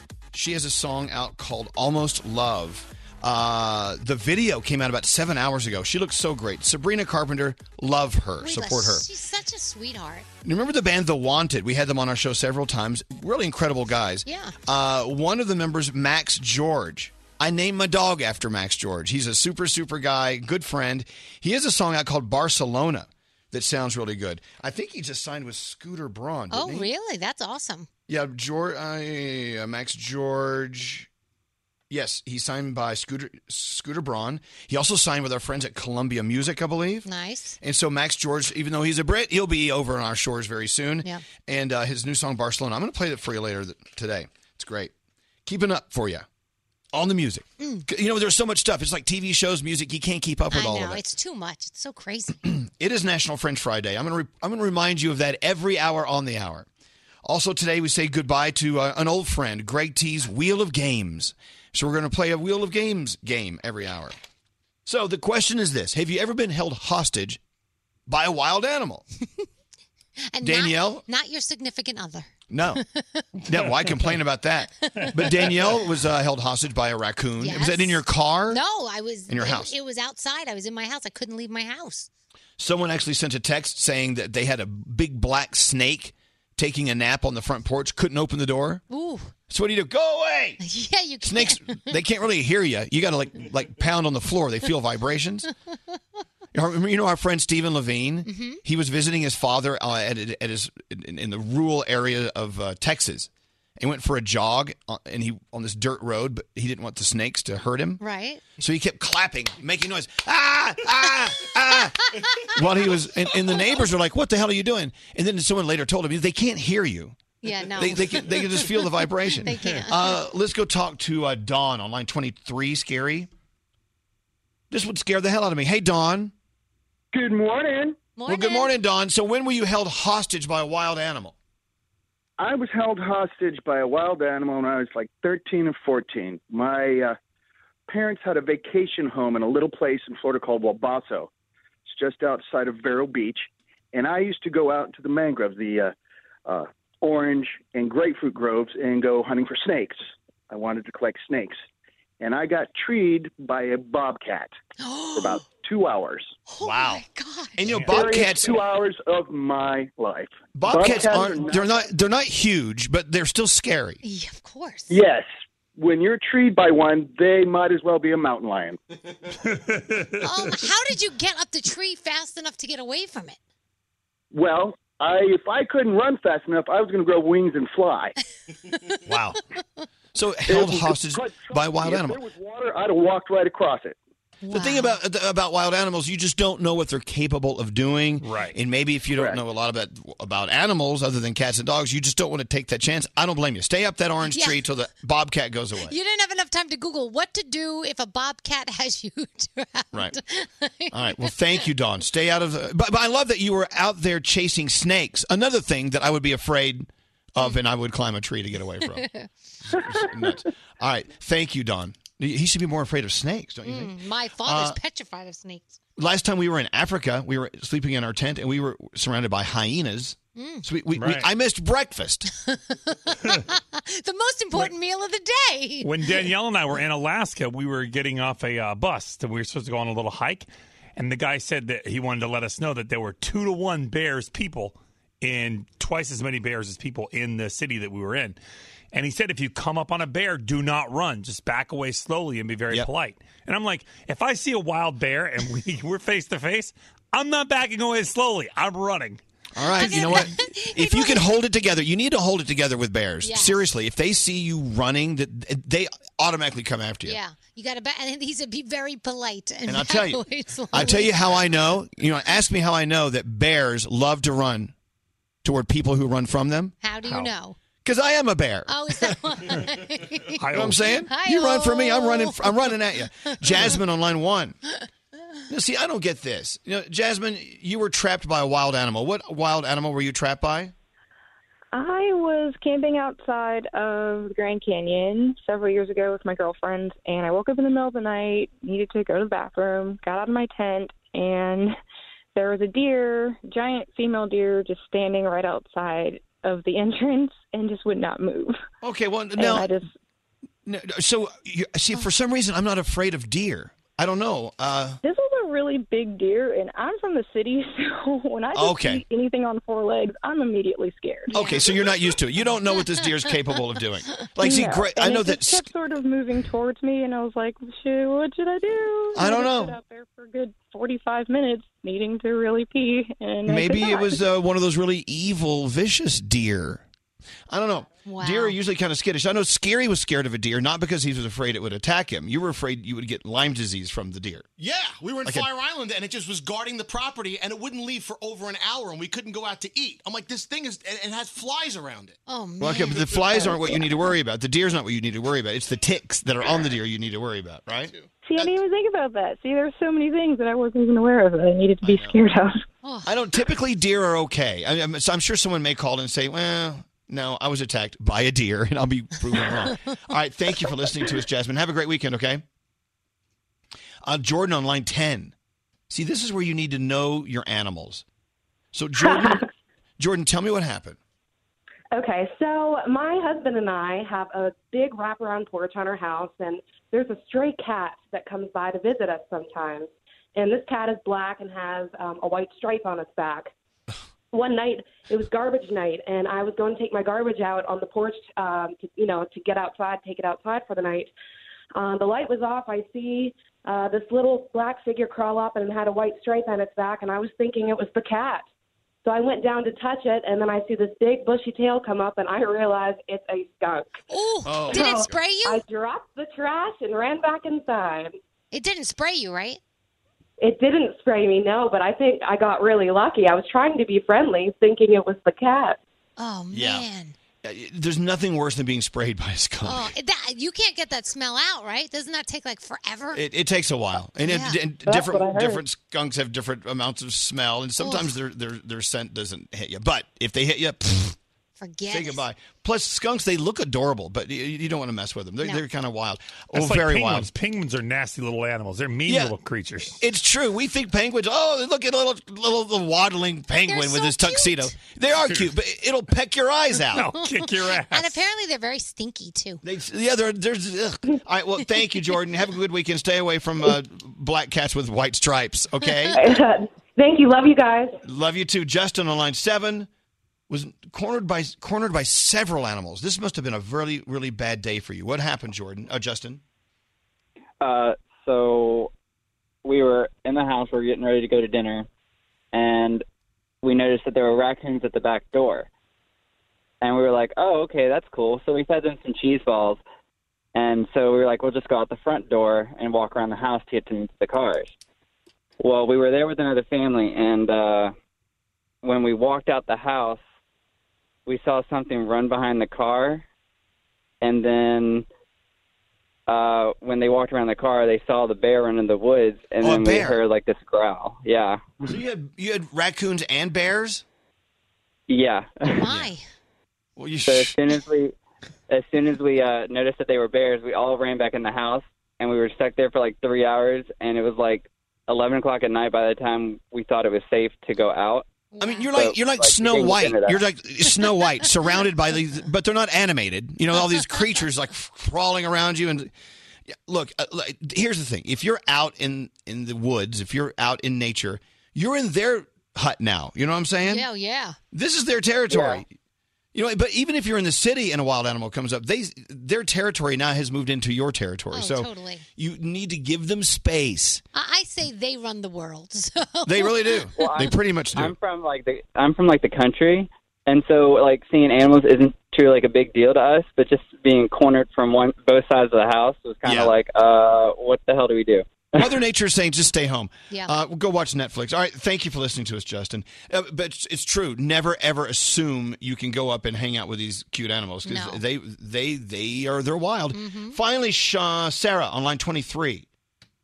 she has a song out called Almost Love. Uh, the video came out about seven hours ago. She looks so great. Sabrina Carpenter, love her, We support love- her. She's such a sweetheart. Remember the band The Wanted? We had them on our show several times. Really incredible guys. Yeah. Uh, one of the members, Max George. I named my dog after Max George. He's a super, super guy, good friend. He has a song out called Barcelona that sounds really good. I think he just signed with Scooter Braun. didn't Oh, he? really? That's awesome. Yeah, George, uh, Max George. Yes, he signed by Scooter Scooter Braun. He also signed with our friends at Columbia Music, I believe. Nice. And so Max George, even though he's a Brit, he'll be over on our shores very soon. Yeah. And uh, his new song Barcelona, I'm going to play that for you later th- today. It's great. Keeping up for you on the music. C- You know, there's so much stuff. It's like TV shows, music. You can't keep up with Mm. I all know. of it. It's too much. It's so crazy. It is National French Fry Day. I'm going to re- I'm going to remind you of that every hour on the hour. Also today we say goodbye to uh, an old friend, Greg T's Wheel of Games. So we're going to play a Wheel of Games game every hour. So the question is this: Have you ever been held hostage by a wild animal? And Danielle? Not, not your significant other. No. No, why complain about that? But Danielle was uh, held hostage by a raccoon. Was that in your car? No, I was In your it- house. It was outside. I was in my house. I couldn't leave my house. Someone actually sent a text saying that they had a big black snake taking a nap on the front porch, couldn't open the door. Ooh. So what do you do? Go away. Yeah, you can. Snakes they can't really hear you. You got to like like pound on the floor. They feel vibrations. You know, remember- you know our friend Stephen Levine? Mhm. He was visiting his father uh, at, at his in, in the rural area of uh, Texas. He went for a jog on, and he on this dirt road, but he didn't want the snakes to hurt him. Right? So he kept clapping, making noise. Ah, ah, ah. While he was, and, and the neighbors were like, "What the hell are you doing?" And then someone later told him, "They can't hear you. Yeah, no. They, they can they can just feel the vibration." They can't. Uh, let's go talk to uh, Dawn on line twenty three. Scary. This would scare the hell out of me. Hey, Dawn. Good morning. Well, good morning, Dawn. So when were you held hostage by a wild animal? I was held hostage by a wild animal when I was like 13 or 14. My uh, parents had a vacation home in a little place in Florida called Wabasso. It's just outside of Vero Beach. And I used to go out into the mangroves, the uh, uh, orange and grapefruit groves, and go hunting for snakes. I wanted to collect snakes. And I got treed by a bobcat for about two hours. wow. And you know, Scariest bobcats. Two hours of my life. Bobcats are aren't. They're not. They're not huge, but they're still scary. Yeah, of course. Yes. When you're treed by one, they might as well be a mountain lion. Oh, Um, how did you get up the tree fast enough to get away from it? Well, I if I couldn't run fast enough, I was going to grow wings and fly. Wow. So held was hostage by a wild if animal. there was water, I'd have walked right across it. The thing about about wild animals, you just don't know what they're capable of doing. Right. And maybe if you don't know a lot about about animals other than cats and dogs, you just don't want to take that chance. I don't blame you. Stay up that orange Yeah. tree till the bobcat goes away. You didn't have enough time to Google what to do if a bobcat has you trapped. Right. All right. Well, thank you, Don. Stay out of. The, but, but I love that you were out there chasing snakes. Another thing that I would be afraid of, and I would climb a tree to get away from. Nuts. All right. Thank you, Don. He should be more afraid of snakes, don't you think? Mm, my father's Uh, petrified of snakes. last time we were in Africa, we were sleeping in our tent and we were surrounded by hyenas. Mm. So we, we, we, Right. I missed breakfast. The most important meal of the day. When Danielle and I were in Alaska, we were getting off a uh, bus and we were supposed to go on a little hike. And the guy said that he wanted to let us know that there were two to one bears people and twice as many bears as people in the city that we were in. And he said, if you come up on a bear, do not run. Just back away slowly and be very polite. And I'm like, if I see a wild bear and we, we're face to face, I'm not backing away slowly. I'm running. All right, you know what? If you can hold it together, you need to hold it together with bears. Yeah. Seriously, if they see you running, that they automatically come after you. Yeah, you got to. Ba- and he's a, be very polite. And, And I'll tell you, back away slowly. I tell you how I know. You know, ask me how I know that bears love to run toward people who run from them. How do you know? Because I am a bear. Oh, is that why? You know what I'm saying? You run for me, I'm running. I'm running at you. Jasmine on line one. Now, see, I don't get this. You know, Jasmine, you were trapped by a wild animal. What wild animal were you trapped by? I was camping outside of the Grand Canyon several years ago with my girlfriend, and I woke up in the middle of the night, needed to go to the bathroom, got out of my tent, and there was a deer, giant female deer, just standing right outside of the entrance and just would not move. Okay, well, And now- I just No, so, you, see, for some reason, I'm not afraid of deer. I don't know. Uh, This was a really big deer, and I'm from the city, so when I just Okay. see anything on four legs, I'm immediately scared. Okay, so you're not used to it. You don't know what this deer is capable of doing. Like, see, No. great. I And know it that. just kept sort of moving towards me, and I was like, "Shoot, what should I do?" I don't And know. stood out there for a good forty-five minutes, needing to really pee, and I Maybe could it not. was uh, one of those really evil, vicious deer. I don't know. Wow. Deer are usually kind of skittish. I know Scary was scared of a deer, not because he was afraid it would attack him. You were afraid you would get Lyme disease from the deer. Yeah, we were in Like a- Fire Island and it just was guarding the property and it wouldn't leave for over an hour and we couldn't go out to eat. I'm like, this thing is and, and has flies around it. Oh Well, okay, but the flies aren't what you need to worry about. The deer's not what you need to worry about. It's the ticks that are on the deer you need to worry about, right? See, I didn't even think about that. See, there were so many things that I wasn't even aware of that I needed to be scared of. I don't. Typically, deer are okay. I, I'm, so I'm sure someone may call and say, "Well, no, I was attacked by a deer," and I'll be proven wrong. All right, thank you for listening to us, Jasmine. Have a great weekend, okay? Uh, Jordan on line ten. See, this is where you need to know your animals. So, Jordan, Jordan, tell me what happened. Okay, so my husband and I have a big wraparound porch on our house, and there's a stray cat that comes by to visit us sometimes. And this cat is black and has um, a white stripe on its back. One night, it was garbage night, and I was going to take my garbage out on the porch, um, to, you know, to get outside, take it outside for the night. Um, the light was off. I see uh, this little black figure crawl up and it had a white stripe on its back, and I was thinking it was the cat. So I went down to touch it, and then I see this big bushy tail come up, and I realize it's a skunk. Oh. did it spray you? I dropped the trash and ran back inside. It didn't spray you, right? It didn't spray me, no, but I think I got really lucky. I was trying to be friendly, thinking it was the cat. Oh man. Yeah. Uh, There's nothing worse than being sprayed by a skunk. Oh, that you can't get that smell out, right? Doesn't that take like forever? It, it takes a while, and, it- Yeah. and That's what I different heard. different skunks have different amounts of smell, and sometimes their their their scent doesn't hit you. But if they hit you, pfft, Forget. say goodbye. Plus, skunks they look adorable, but you, you don't want to mess with them. They're, No. they're kind of wild, That's oh, like very penguins. wild. Penguins are nasty little animals. They're mean Yeah. little creatures. It's true. We think penguins. Oh, look at little little, the waddling penguin with his tuxedo. They are cute, but it'll peck your eyes out. And apparently they're very stinky too. They, yeah, they're, they're, ugh. All right. Well, thank you, Jordan. Have a good weekend. Stay away from uh, black cats with white stripes. Okay. Thank you. Love you guys. Love you too. Justin on line seven was cornered by cornered by several animals. This must have been a really really bad day for you. What happened, Jordan? Oh, Justin. Uh, so we were in the house. We were getting ready to go to dinner, and we noticed that there were raccoons at the back door. And we were like, "Oh, okay, that's cool." So we fed them some cheese balls, and so we were like, "We'll just go out the front door and walk around the house to get to the cars." Well, we were there with another family, and uh, when we walked out the house, we saw something run behind the car, and then uh, when they walked around the car, they saw the bear run in the woods, and Oh, a then we bear. heard like this growl. Yeah, So you had you had raccoons and bears. yeah. Why? Well, you so as soon as we, as soon as we uh, noticed that they were bears, we all ran back in the house, and we were stuck there for like three hours, and it was like eleven o'clock at night by the time we thought it was safe to go out. I mean, you're like you're like Snow White. You're like Snow White, surrounded by these, but they're not animated. You know, all these creatures like crawling around you. And Yeah, look, uh, like, here's the thing: if you're out in in the woods, if you're out in nature, you're in their hut now. You know what I'm saying? Yeah, yeah. This is their territory. You know, but even if you're in the city and a wild animal comes up, they their territory now has moved into your territory. Oh, so totally. you need to give them space. I, I say they run the world. So. They really do. they pretty much do. I'm from like the I'm from like the country, and so like seeing animals isn't too like a big deal to us. But just being cornered from one both sides of the house was kind of like, uh, what the hell do we do? Mother Nature is saying just stay home. Yeah. Uh, go watch Netflix. All right. Thank you for listening to us, Justin. Uh, but it's, it's true. Never ever assume you can go up and hang out with these cute animals because No. they they they are they're wild. Finally, Sha- Sarah on line twenty three.